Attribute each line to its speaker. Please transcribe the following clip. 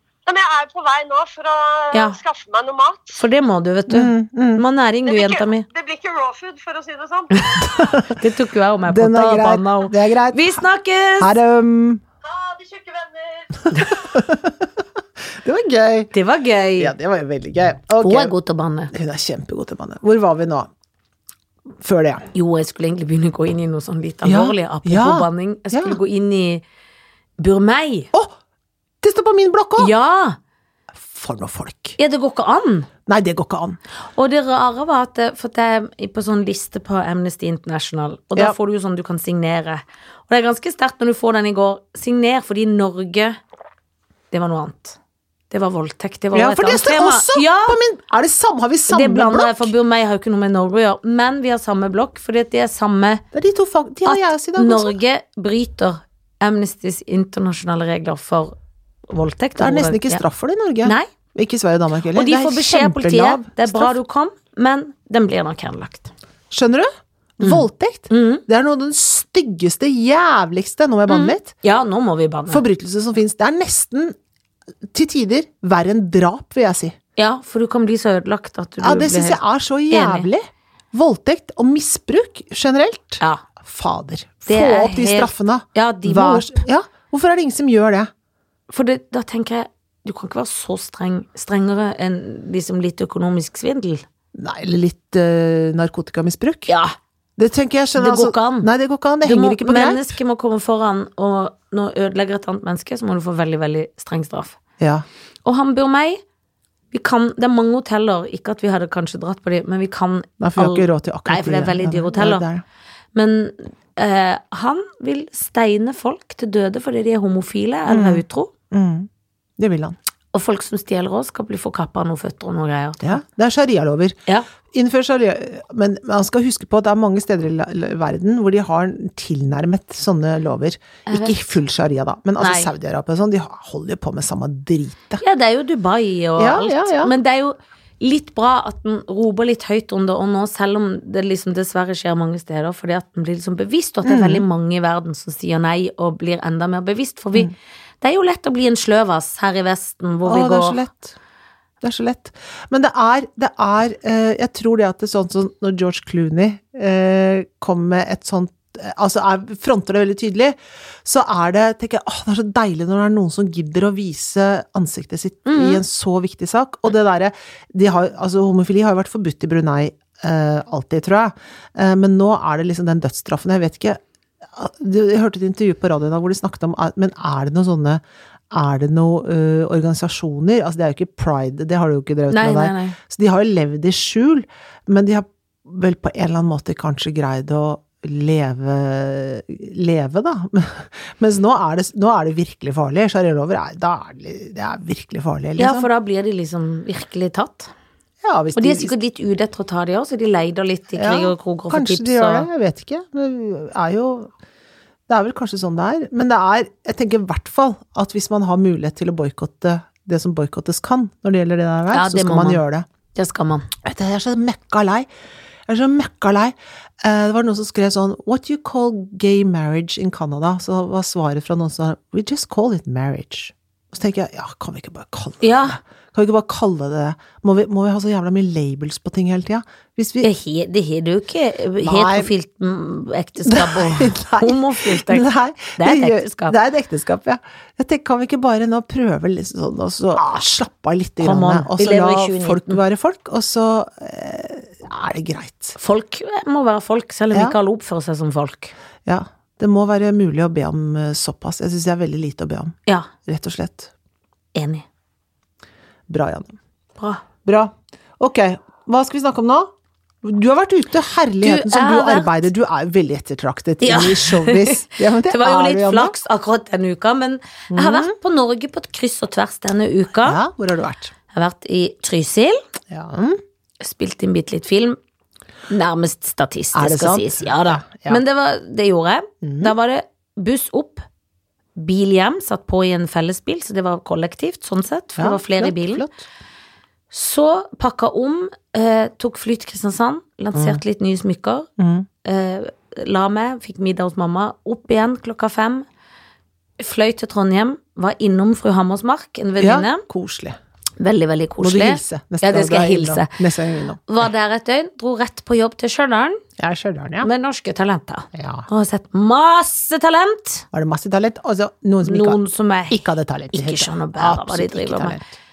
Speaker 1: Men jeg er på vei nå for å
Speaker 2: Ja.
Speaker 1: skaffe meg noe mat.
Speaker 2: For det må du, vet du.
Speaker 3: Mm, mm.
Speaker 2: Du må ha næring,
Speaker 1: Det
Speaker 2: du,
Speaker 1: blir,
Speaker 2: jenta mi.
Speaker 1: det blir ikke raw food, for å si det sånn.
Speaker 2: Det tok jo jeg med på.
Speaker 3: Den
Speaker 2: Da banna hun.
Speaker 3: Det er greit.
Speaker 2: Vi snakkes!
Speaker 3: Ha det. um,
Speaker 1: Ha det, tjukke venner.
Speaker 3: Det var gøy.
Speaker 2: Det var gøy.
Speaker 3: Ja, det var jo veldig gøy. Okay.
Speaker 2: Hun er god til å banne.
Speaker 3: Hun er kjempegod til å banne. Hvor var vi nå? Før det.
Speaker 2: Jo, jeg skulle egentlig begynne å gå inn i noe sånn litt
Speaker 3: Ja.
Speaker 2: Apropos
Speaker 3: ja,
Speaker 2: banning. Jeg skulle
Speaker 3: ja.
Speaker 2: gå inn i Burmei.
Speaker 3: Å! Det står på min blokk òg!
Speaker 2: Ja!
Speaker 3: For noe folk.
Speaker 2: Ja, det går ikke an.
Speaker 3: Nei, det går ikke an.
Speaker 2: Og det rare var at det, For jeg er på sånn liste på Amnesty International, og da får du jo sånn du kan signere. Og det er ganske sterkt når du får den i går. Signer fordi Norge Det var noe annet. Det var voldtekt. Det var
Speaker 3: Ja, for det står også
Speaker 2: ja,
Speaker 3: på min Er det samme? Har vi samme
Speaker 2: Det
Speaker 3: blokk?
Speaker 2: for meg har jo ikke noe med Norge å gjøre. Men vi har samme blokk, fordi at det er samme
Speaker 3: Det er de to fag... De har jeg også i dag også.
Speaker 2: Norge bryter Amnestys internasjonale regler for voldtekt.
Speaker 3: Det er nesten ikke straff for det i Norge.
Speaker 2: Nei,
Speaker 3: Ikke i Sverige og Danmark heller.
Speaker 2: og de
Speaker 3: Det
Speaker 2: får beskjed av politiet. Det er bra
Speaker 3: straff.
Speaker 2: du kom, men den blir nok henlagt.
Speaker 3: Skjønner du? Voldtekt.
Speaker 2: Mm.
Speaker 3: Det er noe av den styggeste, jævligste Nå må jeg banne litt.
Speaker 2: Ja, nå må vi banne.
Speaker 3: Forbrytelse som fins. Det er nesten til tider verre enn drap, vil jeg si.
Speaker 2: Ja, for du kan bli så ødelagt at du
Speaker 3: Ja, det
Speaker 2: blir
Speaker 3: syns jeg er så jævlig. Voldtekt og misbruk generelt.
Speaker 2: Ja.
Speaker 3: Fader. Få
Speaker 2: Det
Speaker 3: opp de
Speaker 2: helt-
Speaker 3: straffene.
Speaker 2: ja, de må
Speaker 3: Vær opp. Ja, hvorfor er det ingen som gjør det?
Speaker 2: For det, da tenker jeg du kan ikke være så streng, strengere enn liksom litt økonomisk svindel.
Speaker 3: Nei, eller litt øh, narkotikamisbruk?
Speaker 2: Ja,
Speaker 3: Det tenker jeg skjønner
Speaker 2: Det går
Speaker 3: altså-
Speaker 2: ikke an.
Speaker 3: Nei, det går ikke an. Det
Speaker 2: du
Speaker 3: henger
Speaker 2: må,
Speaker 3: ikke på greip.
Speaker 2: mennesket må komme foran, og når du ødelegger et annet menneske, så må du få veldig, veldig streng straff.
Speaker 3: Ja.
Speaker 2: Og han bor meg. Vi kan, det er mange hoteller, ikke at vi hadde kanskje dratt på de, men vi kan
Speaker 3: Nei, for vi har ikke råd til akkurat
Speaker 2: Nei, for det er veldig dyre hoteller.
Speaker 3: er.
Speaker 2: Men eh, han vil steine folk til døde fordi de er homofile eller er utro.
Speaker 3: Mm. Det vil han.
Speaker 2: Og folk som stjeler òg, skal bli forkappa noen føtter og noe greier.
Speaker 3: Ja, det er sharialover.
Speaker 2: Ja.
Speaker 3: Innfør sharia Men man skal huske på at det er mange steder i verden hvor de har tilnærmet sånne lover. Ikke full sharia, da, men altså Saudi-Arabia og sånn, de holder jo på med samme dritet.
Speaker 2: Ja, det er jo Dubai og
Speaker 3: Ja,
Speaker 2: alt.
Speaker 3: ja, ja.
Speaker 2: Men det er jo litt bra at den roper litt høyt om det, og nå, selv om det liksom dessverre skjer mange steder, fordi at den blir liksom bevisst, og at det er veldig mange i verden som sier nei og blir enda mer bevisst. For vi Det er jo lett å bli en sløvas her i Vesten, hvor
Speaker 3: Åh,
Speaker 2: vi
Speaker 3: det er så lett. Det er så lett. Men det er, det er eh, Jeg tror det at det er sånn som når George Clooney kommer kom med et sånt eh, Altså er, fronter det veldig tydelig, så er det tenker jeg, åh, det er så deilig når det er noen som gidder å vise ansiktet sitt
Speaker 2: mm.
Speaker 3: i en så viktig sak. Og det derre de altså Homofili har jo vært forbudt i Brunei eh, alltid, tror jeg. Eh, men nå er det liksom den dødsstraffen. Jeg vet ikke Jeg hørte et intervju på radioen hvor de snakket om Men er det noen sånne er det noen uh, organisasjoner Altså, det er jo ikke pride, det har du jo ikke drevet
Speaker 2: Nei,
Speaker 3: med der.
Speaker 2: nei.
Speaker 3: Så de har jo levd i skjul, men de har vel på en eller annen måte kanskje greid å leve, leve da. Mens nå er det, nå er det virkelig farlig. Sharialover er, da er det, det er virkelig farlig,
Speaker 2: Ja,
Speaker 3: liksom.
Speaker 2: for da blir de liksom virkelig tatt.
Speaker 3: Ja,
Speaker 2: Og de er sikkert litt ute etter å ta de òg, så de leider litt i krig og kroker og får
Speaker 3: Kanskje de gjør det, jeg vet ikke. Men det er jo Det er vel kanskje sånn det er. Men det er Jeg tenker i hvert fall at hvis man har mulighet til å boikotte det som boikottes kan, når det gjelder det der,
Speaker 2: Ja,
Speaker 3: så skal man,
Speaker 2: man.
Speaker 3: gjøre det.
Speaker 2: Det skal man.
Speaker 3: Jeg er så møkka lei. Jeg er så møkka lei. Eh, Det var noen som skrev sånn What you call gay marriage in Canada? Så var svaret fra noen som sa We just call it marriage. Og så tenker jeg, ja, kan vi ikke bare kalle det
Speaker 2: Ja.
Speaker 3: det? Kan vi ikke bare kalle det det? Må vi, må vi ha så jævla mye labels på ting hele tida? Hvis vi
Speaker 2: Det har jo ikke heterofilt ekteskap og homofilt ekteskap. Det er et ekteskap.
Speaker 3: Det er et ekteskap, ja. Jeg tenker, kan vi ikke bare nå prøve litt sånn, og så slappe av litt,
Speaker 2: Ah,
Speaker 3: grann, og så la folk være folk, og så eh, er det greit.
Speaker 2: Folk må være folk, selv om
Speaker 3: Ja.
Speaker 2: ikke alle oppfører seg som folk.
Speaker 3: Ja. Det må være mulig å be om eh, såpass. Jeg syns det er veldig lite å be om,
Speaker 2: Ja,
Speaker 3: rett og slett.
Speaker 2: enig.
Speaker 3: Bra, Janne.
Speaker 2: Bra.
Speaker 3: Bra. Ok, hva skal vi snakke om nå? Du har vært ute, herligheten
Speaker 2: Du,
Speaker 3: som du arbeider. Du er veldig ettertraktet
Speaker 2: Ja.
Speaker 3: i showbiz. Ja, det,
Speaker 2: Det var jo litt flaks akkurat denne uka, men jeg har vært på Norge på et kryss og tvers denne uka.
Speaker 3: Ja, hvor har du vært?
Speaker 2: Jeg har vært i Trysil,
Speaker 3: Ja.
Speaker 2: spilt inn bitte litt film. Nærmest statist, det
Speaker 3: det
Speaker 2: skal sies. Ja da.
Speaker 3: Ja.
Speaker 2: Men det, var, det gjorde jeg. Da var det buss opp, bil hjem, satt på i en fellesbil, så det var kollektivt, sånn sett, for det var flere i bilen.
Speaker 3: Flott.
Speaker 2: Så pakka om, eh, tok fly til Kristiansand, lanserte litt nye smykker.
Speaker 3: Mm.
Speaker 2: Eh, la meg, fikk middag hos mamma. Opp igjen klokka fem. Fløy til Trondheim, var innom fru Hammersmark, en venninne.
Speaker 3: Ja, koselig.
Speaker 2: Veldig, veldig
Speaker 3: Må du
Speaker 2: koselig.
Speaker 3: hilse neste
Speaker 2: Ja, det skal jeg hilse.
Speaker 3: Neste gang innom.
Speaker 2: Var der et døgn, dro rett på jobb til Stjørdal
Speaker 3: Ja, Stjørdal, ja.
Speaker 2: med norske talenter.
Speaker 3: ja.
Speaker 2: Og har sett masse talent.
Speaker 3: Var det masse talent? Og så noen som ikke,
Speaker 2: Noen som
Speaker 3: ikke hadde talent.
Speaker 2: ikke skjønner bare hva de driver med.